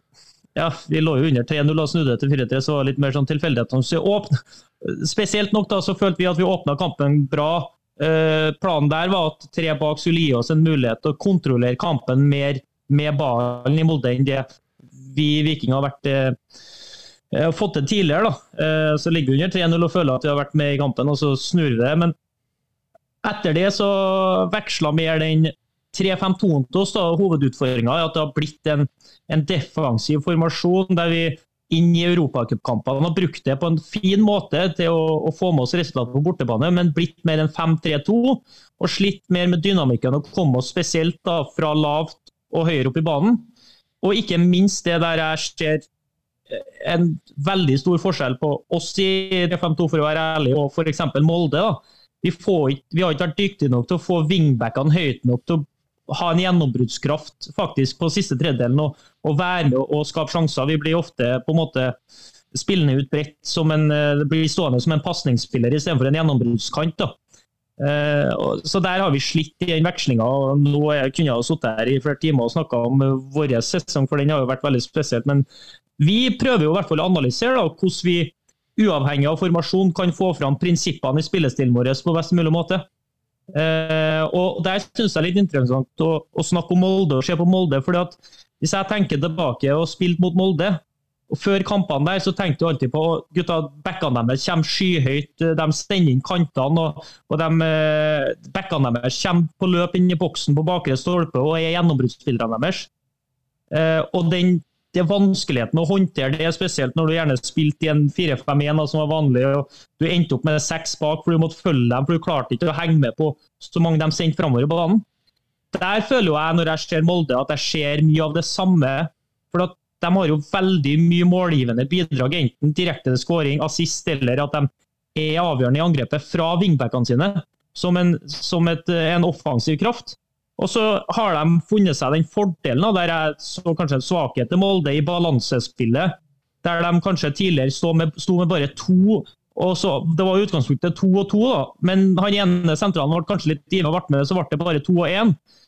ja, vi lå jo under 3-0 og snudde til 4-3, så var det litt mer sånn tilfeldighet. Spesielt nok da, så følte vi at vi åpna kampen bra. Eh, planen der var at tre bak skulle gi oss en mulighet til å kontrollere kampen mer med ballen i Molde enn det vi Viking har vært eh, har fått det tidligere. da. Eh, så ligger vi under 3-0 og føler at vi har vært med i kampen, og så snur det. Men etter det så veksla mer den 3-5-2-en til oss. Hovedutfordringa er at det har blitt en, en defensiv formasjon der vi inn i europacupkampene og brukt det på en fin måte til å, å få med oss resultatet på bortebane, men blitt mer enn 5-3-2 og slitt mer med dynamikken og komme oss spesielt da, fra lavt og høyere opp i banen. Og ikke minst det der jeg ser en veldig stor forskjell på oss i 3-5-2, for å være ærlig, og f.eks. Molde. da. Vi, får, vi, har ikke vært dyktige nok til å få wingbackene høyt nok til å ha en gjennombruddskraft faktisk på siste tredjedelen og, og, være med og, skape sjanser. Vi blir ofte på en måte spillende ut bredt, som en, eh, blir stående som en pasningsspiller istedenfor en gjennombruddskant. da. Uh, så Der har vi slitt i den vekslinga. Nå kunne jeg sittet her i flere timer og snakka om vår sesong, for den har jo vært veldig spesielt. Men vi prøver jo i hvert fall å analysere da, hvordan vi uavhengig av formasjon kan få fram prinsippene i spillestilen vår på best mulig måte. Uh, og Der syns jeg er litt interessant å, snakke om Molde og se på Molde. fordi at Hvis jeg tenker tilbake og spilte mot Molde, og før kampene der så tenkte du alltid på gutta, backene deres kommer skyhøyt. De stender inn kantene, og, og de, uh, backene deres kommer på løp inn i boksen på bakre stolpe og er gjennombruddsspillerne deres. Uh, og den det vanskeligheten å håndtere det, spesielt når du gjerne spilte i en 4-5-1 som var vanlig. og Du endte opp med seks bak for du måtte følge dem, for du klarte ikke å henge med på så mange de sendte framover i banen. Der føler jeg, når jeg ser Molde, at jeg ser mye av det samme. for at De har jo veldig mye målgivende bidrag, enten direkte skåring, assist, eller at de er avgjørende i angrepet fra wingbackene sine, som en, som et, en offensiv kraft. Og så har de funnet seg den fordelen, der jeg så kanskje en svakhet til Molde i balansespillet. Der de kanskje tidligere sto med, sto med bare to. og så, Det var utgangspunktet to og to, da. men han ene sentralen ble kanskje litt ivrig og ble med, så ble det bare to og én.